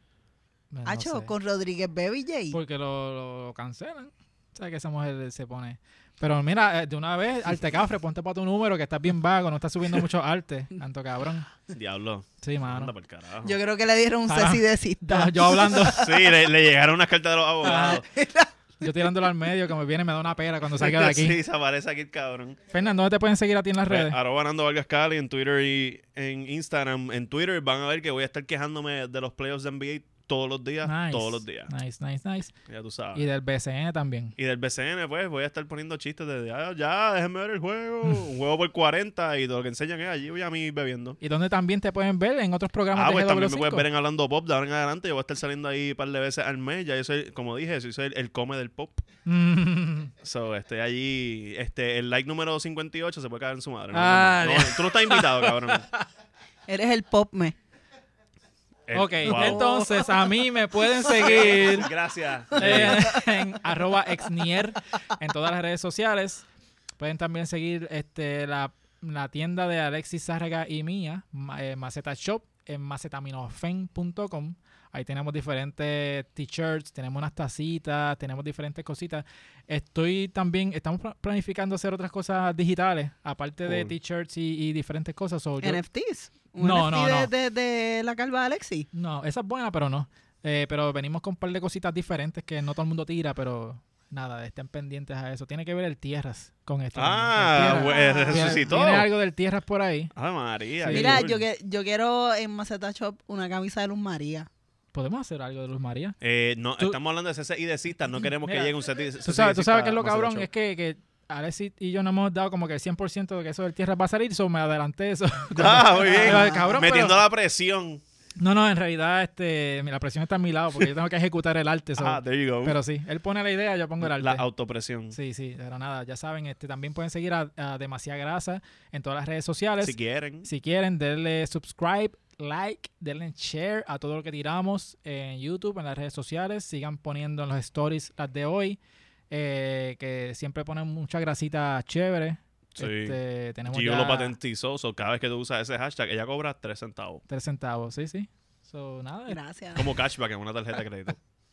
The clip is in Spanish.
No ha hecho sé. con Rodríguez Bebe y Jay. Porque lo, lo- lo cancelan. O sea, que esa mujer se pone... Pero mira, eh, de una vez, Arte Cafre, ponte para tu número, que estás bien vago, no estás subiendo mucho arte, tanto cabrón. Diablo. Sí, Anda mano. por carajo. Yo creo que le dieron un Ah. ceci de cita. Yo- yo hablando... Sí, le, le llegaron unas cartas de los abogados. Ah, Yo tirándolo al medio, que me viene, me da una pera cuando salga de aquí. Sí, se aparece aquí el cabrón. Fernando, ¿dónde te pueden seguir a ti en las redes? Pues, Arroba Nando Vargas Cali en Twitter y en Instagram. En Twitter van a ver que voy a estar quejándome de los playoffs de NBA todos los días, Nice. todos los días. Ah. Nice, nice, nice. Ya tú sabes. Y del BCN también. Y del BCN, pues, voy a estar poniendo chistes de, "Ah, ya, déjenme ver el juego. Un juego por 40 y todo lo que enseñan es allí voy a mí bebiendo. Y donde también te pueden ver en otros programas Ah, de pues también me GW5. puedes ver en Hablando Pop de ahora en adelante. Yo voy a estar saliendo ahí un par de veces al mes. Ya yo soy, como dije, yo soy el, el come del pop. Mm. So, este, allí, este, el like número 58 se puede caer en su madre. No, Ah, no, no, tú no estás invitado, cabrón. Eres el pop me. El- ok, wow. entonces a mí me pueden seguir Gracias. eh, en arroba exnier en todas las redes sociales. Pueden también seguir este, la, la tienda de Alexis Zárraga y mía, Ma- eh, Maceta Shop, en macetaminofen.com. Ahí tenemos diferentes t-shirts, tenemos unas tacitas, tenemos diferentes cositas. Estoy también, estamos pla- planificando hacer otras cosas digitales, aparte de Cool. t-shirts y, y diferentes cosas. So, yo- NFTs. Un No, NFT no, de, no. de- de la calva de Alexi. No, esa es buena, pero no. Eh, pero venimos con un par de cositas diferentes que no todo el mundo tira, pero nada, estén pendientes a eso. Tiene que ver el Tierras con esto. Ah, también. pues El Tierras. resucitó. Tiene algo del Tierras por ahí. Ah, María. Sí. qué Mira, cool. yo, que- yo quiero en Maceta Shop una camisa de Luz María. Podemos hacer algo de Luz María. Eh, no, Tú- estamos hablando de CC y de Cista, no queremos Mira, que llegue un CC Tú sabes, tú sabes que es lo cabrón, es que, que Alexis y yo no hemos dado como que el 100% de que eso del Tierras va a salir, so me adelanté eso. Ah, muy bien. Pero, eh. cabrón, Metiendo pero- la presión. No, no, en realidad este, la presión está a mi lado porque yo tengo que ejecutar el arte. so- Ah, there you go. pero sí, él pone la idea, yo pongo el arte. la autopresión. Sí, sí, pero nada, ya saben, este también pueden seguir a, a Demasiada Grasa en todas las redes sociales. Si quieren. Si quieren, denle subscribe, like, denle share a todo lo que tiramos en YouTube, en las redes sociales. Sigan poniendo en los stories las de hoy, eh, que siempre ponen mucha grasita chévere. Sí. Este, tenemos Gio ya lo patentizó, so cada vez que tú usas ese hashtag, ella cobra 3 centavos. tres centavos, sí, sí. So, nada, Gracias. Como cashback en una tarjeta de crédito.